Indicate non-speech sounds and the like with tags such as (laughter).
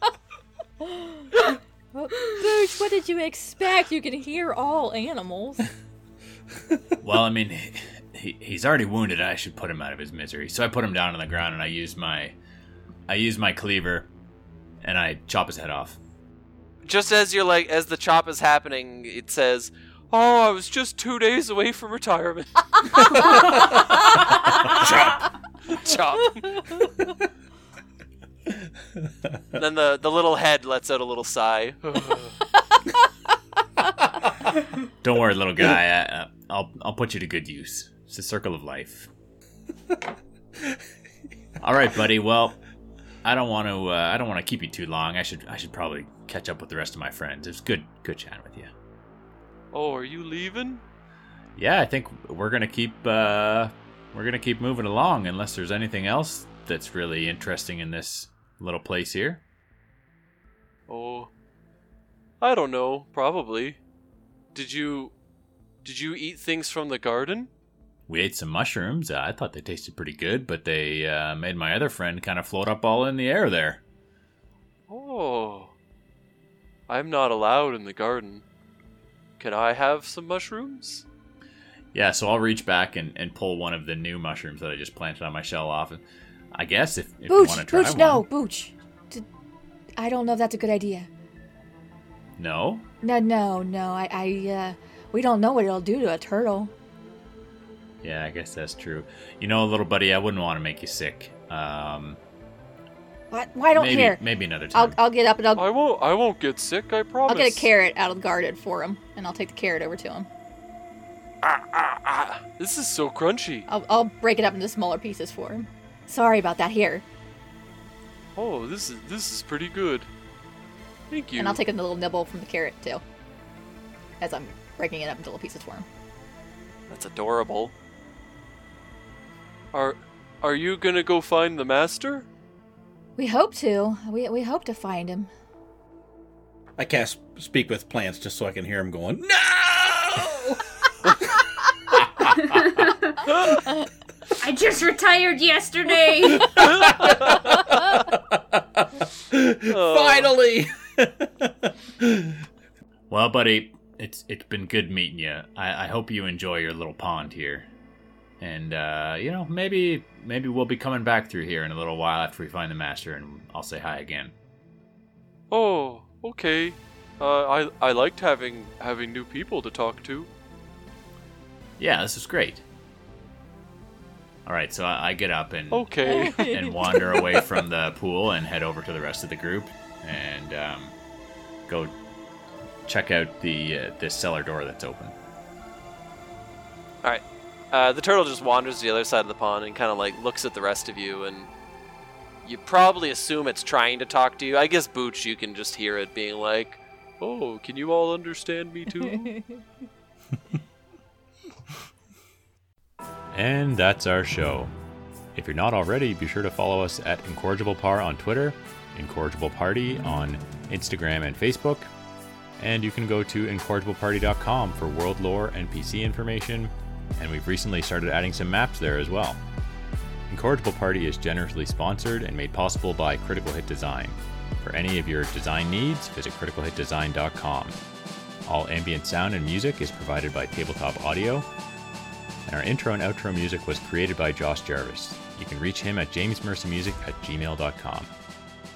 Well, Booch, what did you expect? You can hear all animals. (laughs) Well, I mean, he, he, he's already wounded. I should put him out of his misery. So I put him down on the ground and I use my, I use my cleaver, and I chop his head off. just as you're like as the chop is happening it says oh i was just two days away (laughs) from retirement (laughs) (laughs) chop And then the, the little head lets out a little sigh Oh. Don't worry, little guy. I, uh, I'll I'll put you to good use. It's the circle of life. All right, buddy. Well, I don't want to. Uh, I don't want to keep you too long. I should. I should probably catch up with the rest of my friends. It was good. Good chatting with you. oh are you leaving Yeah, I think we're gonna keep. Uh, we're gonna keep moving along unless there's anything else that's really interesting in this little place here. oh i don't know probably did you did you eat things from the garden We ate some mushrooms. Uh, I thought they tasted pretty good, but they uh, made my other friend kind of float up all in the air there. oh i'm not allowed in the garden can i have some mushrooms Yeah, so I'll reach back and, and pull one of the new mushrooms that I just planted on my shell off. I guess if, if you want to Booch, try Booch, one. no, Booch. D- I don't know if that's a good idea. No? No, no, no. I, I, uh, we don't know what it'll do to a turtle. Yeah, I guess that's true. You know, little buddy, I wouldn't want to make you sick. Um, What? Well, I don't maybe, care. Maybe another time. I'll, I'll get up and I'll, i won't i won't get sick i promise I'll get a carrot out of the garden for him, and I'll take the carrot over to him. Ah, This is so crunchy. I'll, I'll break it up into smaller pieces for him. Sorry about that. Here, Oh, this is this is pretty good. Thank you. and I'll take a little nibble from the carrot too, as I'm breaking it up into little pieces for him. That's adorable. Are are you gonna go find the master? We hope to. We we hope to find him. I cast speak with plants just so I can hear him going. No. I just retired yesterday! Finally. Well, buddy, it's it's been good meeting you. I, I hope you enjoy your little pond here. And uh, you know, maybe maybe we'll be coming back through here in a little while after we find the master, and I'll say hi again. Oh, okay. Uh, I I liked having having new people to talk to. Yeah, this is great. All right, so I, I get up and Okay. and wander away from the pool and head over to the rest of the group and um, go check out the uh, this cellar door that's open. All right. Uh, the turtle just wanders to the other side of the pond and kind of like looks at the rest of you, and you probably assume it's trying to talk to you. I guess Booch, you can just hear it being like, "Oh, can you all understand me too?" (laughs) And that's our show. If you're not already, be sure to follow us at Incorrigible Par on Twitter, Incorrigible Party on Instagram and Facebook, and you can go to incorrigibleparty.com for world lore and PC information, and we've recently started adding some maps there as well. Incorrigible Party is generously sponsored and made possible by Critical Hit Design. For any of your design needs, visit criticalhitdesign.com. All ambient sound and music is provided by Tabletop Audio, and our intro and outro music was created by Josh Jarvis. You can reach him at jamesmercymusic at gmail.com.